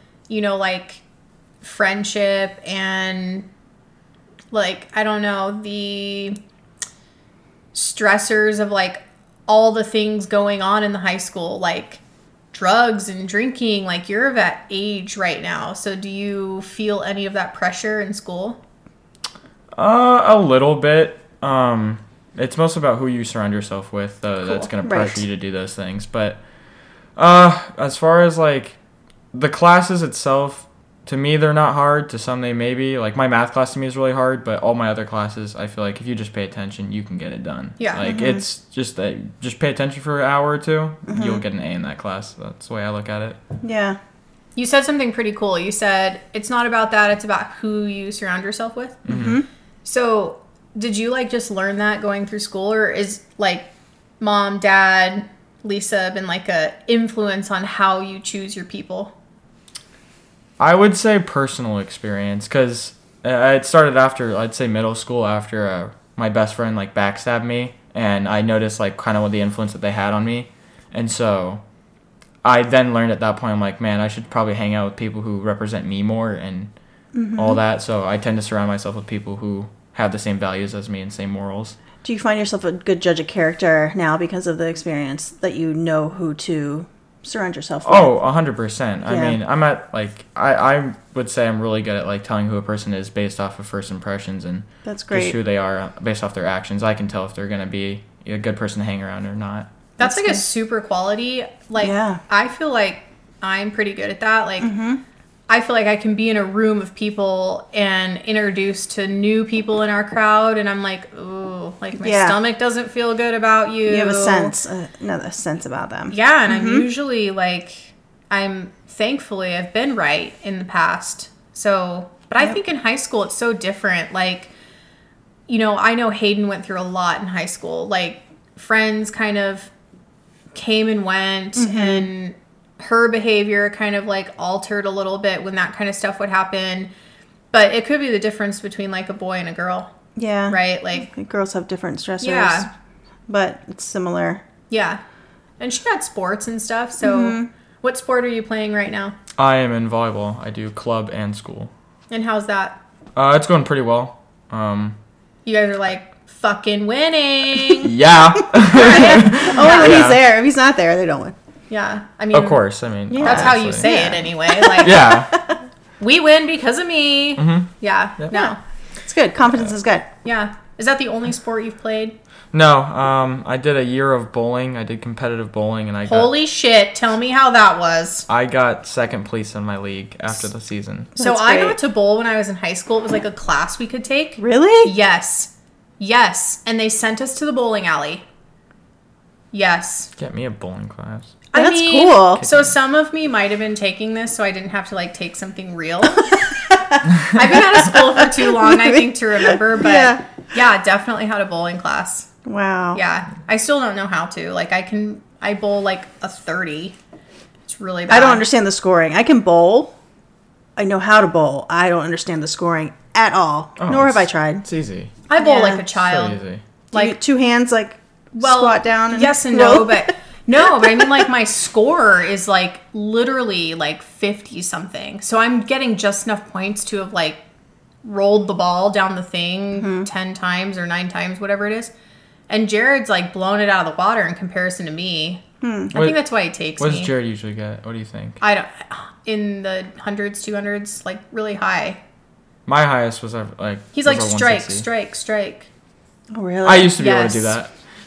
you know like friendship and like I don't know the stressors of like all the things going on in the high school like drugs and drinking like you're of that age right now so do you feel any of that pressure in school Uh, a little bit. Um, it's mostly about who you surround yourself with, though. That's Cool. gonna pressure Right. you to do those things. But uh, as far as like the classes itself, to me they're not hard. To some they may be. Like my math class to me is really hard, but all my other classes, I feel like if you just pay attention, you can get it done. Yeah. Mm-hmm. Like it's just that just pay attention for an hour or 2 you Mm-hmm. you'll get an A in that class. That's the way I look at it. Yeah. you said something pretty cool you said it's not about that it's about who you surround yourself with Mm-hmm. so did you like just learn that going through school or is like mom dad lisa been like a influence on how you choose your people I would say personal experience because uh, it started after I'd say middle school after uh, my best friend like backstabbed me and I noticed like kind of what the influence that they had on me, and so I then learned at that point I'm like man I should probably hang out with people who represent me more and all that. So I tend to surround myself with people who have the same values as me and same morals. Do you find yourself a good judge of character now because of the experience that you know who to surround yourself with? Oh, a hundred percent. I Yeah. mean, I'm at like I, I would say I'm really good at like telling who a person is based off of first impressions and That's just great. who they are uh, based off their actions. I can tell if they're gonna be a good person to hang around or not. that's, like a super quality like Yeah. Mm-hmm. i feel like i'm pretty good at that like i feel like i can be in a room of people and introduced to new people in our crowd and i'm like ooh like my Yeah. stomach doesn't feel good about you You have a sense, uh, no, a sense about them. Yeah, and I'm usually like, I'm thankfully I've been right in the past. So, but I think in high school it's so different. Like, you know, I know Hayden went through a lot in high school. Like, friends kind of came and went, and her behavior kind of like altered a little bit when that kind of stuff would happen. But it could be the difference between like a boy and a girl, Yeah. right? Like, Like, girls have different stressors. Yeah. But it's similar. yeah. And she had sports and stuff. So, what sport are you playing right now? I am in volleyball. I do club and school. And how's that? Uh, it's going pretty well. Um, You guys are like fucking winning. yeah, right? Only when Yeah. Oh, he's there. If he's not there, they don't win. yeah. I mean, of course. I mean, That's how you obviously. say it Yeah. anyway. Like, Yeah, Mm-hmm. we win because of me. Yeah. No. It's good. Confidence is good. Yeah. Is that the only sport you've played? no. Um, I did a year of bowling. I did competitive bowling, and I got Holy shit. Tell me how that was. I got second place in my league after the season. So That's I great. got to bowl when I was in high school. It was like a class we could take. Really? Yes. Yes. And they sent us to the bowling alley. Yes. Get me a bowling class. That's cool. So some of me might have been taking this, so I didn't have to like take something real. I've been out of school for too long, I think, to remember. But Yeah. yeah. definitely had a bowling class. Wow. Yeah, I still don't know how to. Like, I can I bowl like a thirty. It's really bad. I don't understand the scoring. I can bowl. I know how to bowl. I don't understand the scoring at all. Oh, nor have I it's- tried. It's easy. I bowl Yeah. like a So child. easy. Like Like two hands, like well, squat down. And yes and no, roll? but no, but I mean like my score is like literally like fifty something. So I'm getting just enough points to have like rolled the ball down the thing Mm-hmm. ten times or nine times, whatever it is. And Jared's like blown it out of the water in comparison to me. Hmm. I What- think that's why he takes What does me. Jared usually get? What do you think? I don't in the hundreds, two hundreds, like really high. My highest was uh, like He's like was a strike, 160. strike, strike. oh, really. I used to be able to do Yes. that.